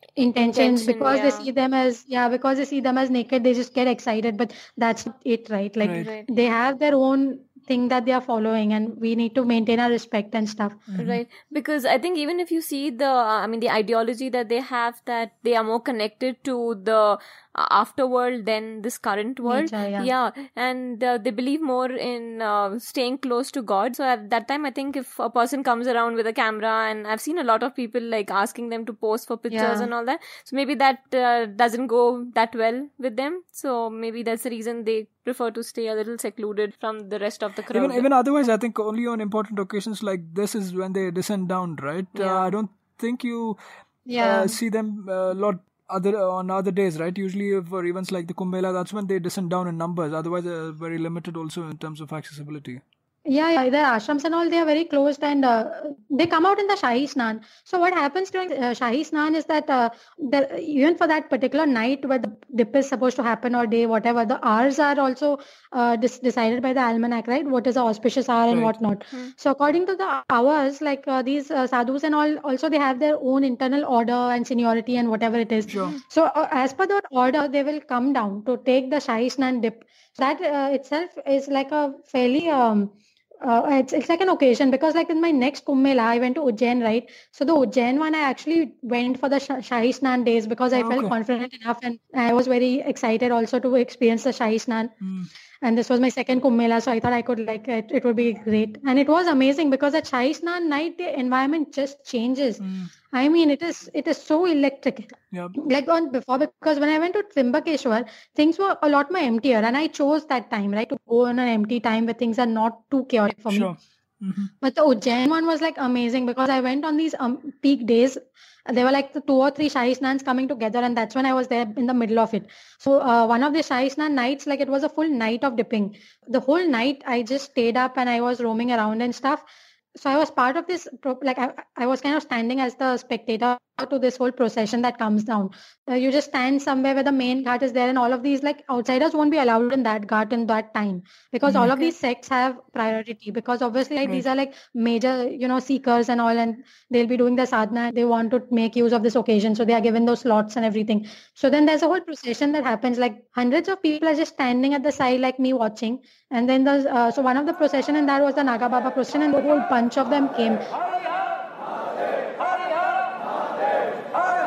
intentions Intention, because they see them as yeah because they see them as naked they just get excited but that's it right like. Right. they have their own thing that they are following and we need to maintain our respect and stuff Right, because I think even if you see the, I mean, the ideology that they have, that they are more connected to the uh, afterworld than this current world. Nature, yeah. and uh, they believe more in uh, staying close to God. So at that time, I think if a person comes around with a camera, and I've seen a lot of people like asking them to pose for pictures Yeah. and all that. So maybe that uh, doesn't go that well with them. So maybe that's the reason they prefer to stay a little secluded from the rest of the crowd. Even even otherwise, I think only on important occasions like this is when they descend down, right? Uh, I don't think you Yeah. uh, see them a lot other on other days, right? Usually for events like the Kumbh Mela, that's when they descend down in numbers. Otherwise, they're very limited also in terms of accessibility. Yeah, yeah, their ashrams and all, they are very closed and uh, they come out in the Shahi Snan. So what happens during uh, Shahi Snan is that uh, the, even for that particular night where the dip is supposed to happen or day, whatever, the hours are also uh, dis- decided by the almanac, right? What is the auspicious hour and Right. whatnot. Hmm. So according to the hours, like uh, these uh, sadhus and all, also they have their own internal order and seniority and whatever it is. Sure. So uh, as per that order, they will come down to take the Shahi Snan dip. That uh, itself is like a fairly um, uh, it's it's like an occasion because like in my next Kumbh Mela, I went to Ujjain, right? So the Ujjain one, I actually went for the Sh- Shahi Snan days because I Oh, felt confident enough and I was very excited also to experience the Shahi Snan. Mm. And this was my second Kumbh Mela, so I thought I could like it. It would be great, and it was amazing because at Shahi Snan night the environment just changes. Mm. I mean, it is it is so electric. Yeah. Like on before, because when I went to Trimbakeshwar, things were a lot more emptier, and I chose that time, right, to go on an empty time where things are not too chaotic for me. Sure. hmm But the Ujjain one was like amazing because I went on these um, peak days. There were like the two or three Shahi Snans coming together, and that's when I was there in the middle of it. So uh, one of the Shahi Snan nights, like it was a full night of dipping. The whole night I just stayed up and I was roaming around and stuff. So I was part of this, like I, I was kind of standing as the spectator to this whole procession that comes down. Uh, you just stand somewhere where the main ghat is there, and all of these like outsiders won't be allowed in that ghat in that time because all of these sects have priority because obviously like Right. these are like major you know seekers and all and they'll be doing the sadhana they want to make use of this occasion. So they are given those slots and everything. So then there's a whole procession that happens like hundreds of people are just standing at the side like me watching. And then there's uh, so one of the procession and that was the naga baba procession and the whole bunch of them came